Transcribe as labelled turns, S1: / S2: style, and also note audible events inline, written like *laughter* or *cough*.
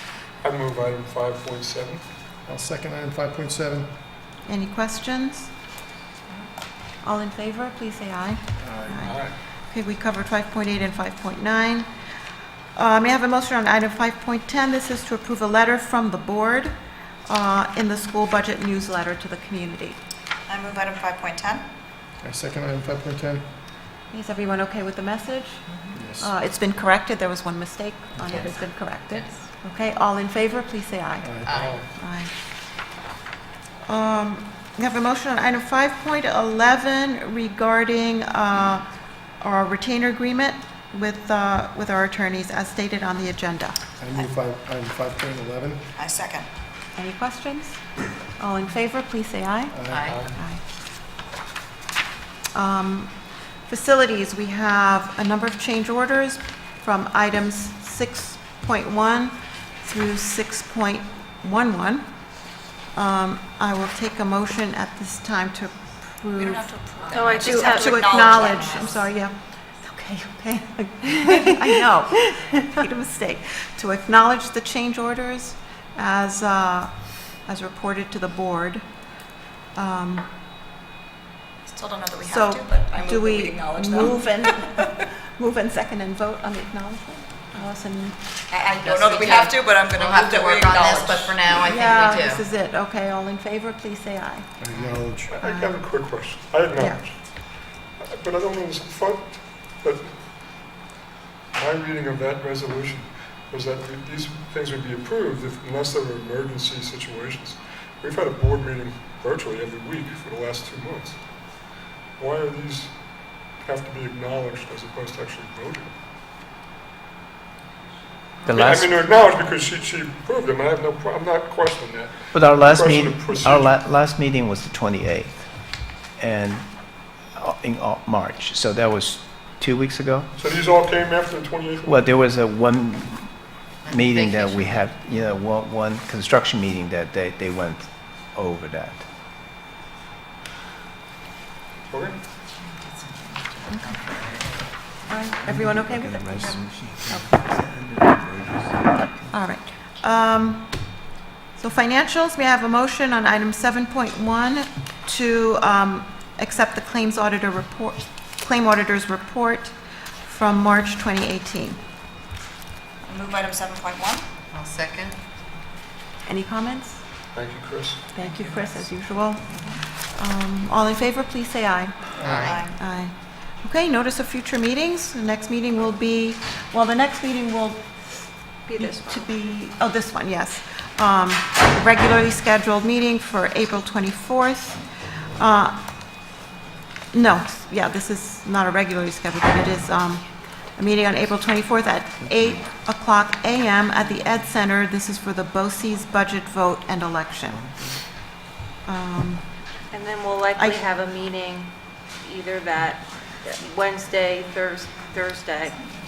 S1: I move item 5.7.
S2: I'll second item 5.7.
S3: Any questions? All in favor, please say aye.
S2: Aye.
S1: Aye.
S3: Okay, we covered 5.8 and 5.9. Uh, May I have a motion on item 5.10? This is to approve a letter from the board uh, in the school budget newsletter to the community.
S4: I move item 5.10.
S2: I second item 5.10.
S3: Is everyone okay with the message?
S2: Yes.
S3: Uh, It's been corrected, there was one mistake on it, it's been corrected. Okay, all in favor, please say aye.
S2: Aye.
S1: Aye.
S3: Aye. Um, We have a motion on item 5.11 regarding uh, our retainer agreement with, uh, with our attorneys as stated on the agenda.
S2: I move five- item 5.11.
S4: I second.
S3: Any questions? All in favor, please say aye.
S2: Aye.
S3: Aye. Um, Facilities, we have a number of change orders from items 6.1 through 6.11. Um, I will take a motion at this time to approve.
S4: approve.
S3: Oh,
S5: No, I do have
S3: To
S5: to
S3: acknowledge, I'm sorry, yeah. Okay, okay. *laughs* I know, made a mistake. To acknowledge the change orders as, uh, as reported to the board. Um,
S4: Still don't know that we
S3: So,
S4: have to, but I
S3: Do
S4: move that we
S3: we
S4: acknowledge them.
S3: move and,
S4: *laughs*
S3: move and second and vote on the acknowledgement? Allison?
S4: I don't know that we have to, but I'm going to move that we acknowledge.
S5: But for now, I
S3: Yeah,
S5: think we
S3: this
S5: do.
S3: is it. Okay, all in favor, please say aye.
S2: I Acknowledge.
S1: I I have a quick question. I acknowledge. Uh, But I don't know this in front, but my reading of that resolution was that th- these things would be approved if- unless there were emergency situations. We've had a board meeting virtually every week for the last two months. Why are these have to be acknowledged as opposed to actually voted?
S6: The
S1: I mean- I
S6: last,
S1: mean, they're acknowledged because she, she approved them. I have no, pro- I'm not questioning that.
S6: but our last
S1: question of
S6: meet, our
S1: procedure.
S6: la- last meeting was the 28th, and uh, in uh, March, so that was two weeks ago.
S1: So these all came after the 28th?
S6: Well, there was a one meeting that
S5: Vacation.
S6: we had, you know, one, one construction meeting that they, they went over that.
S1: Okay.
S3: All right, everyone okay with it? All right. Um, So financials, we have a motion on item 7.1 to um, accept the claims auditor report, claim auditor's report from March 2018.
S4: Move item 7.1.
S5: I'll second.
S3: Any comments?
S1: Thank you, Chris.
S3: Thank you, Chris, as usual. Um, All in favor, please say aye.
S4: Aye.
S3: Aye. Okay, notice of future meetings. The next meeting will be, well, the next meeting will be to be, oh, this one, yes. Um, Regularly scheduled meeting for April 24th. Uh, No, yeah, this is not a regularly scheduled, but it is um, a meeting on April 24th at 8 o'clock a.m. at the Ed Center. This is for the BOCES budget vote and election. Um,
S7: And then we'll likely
S3: I-
S7: have a meeting either that Wednesday, Thurs- Thursday.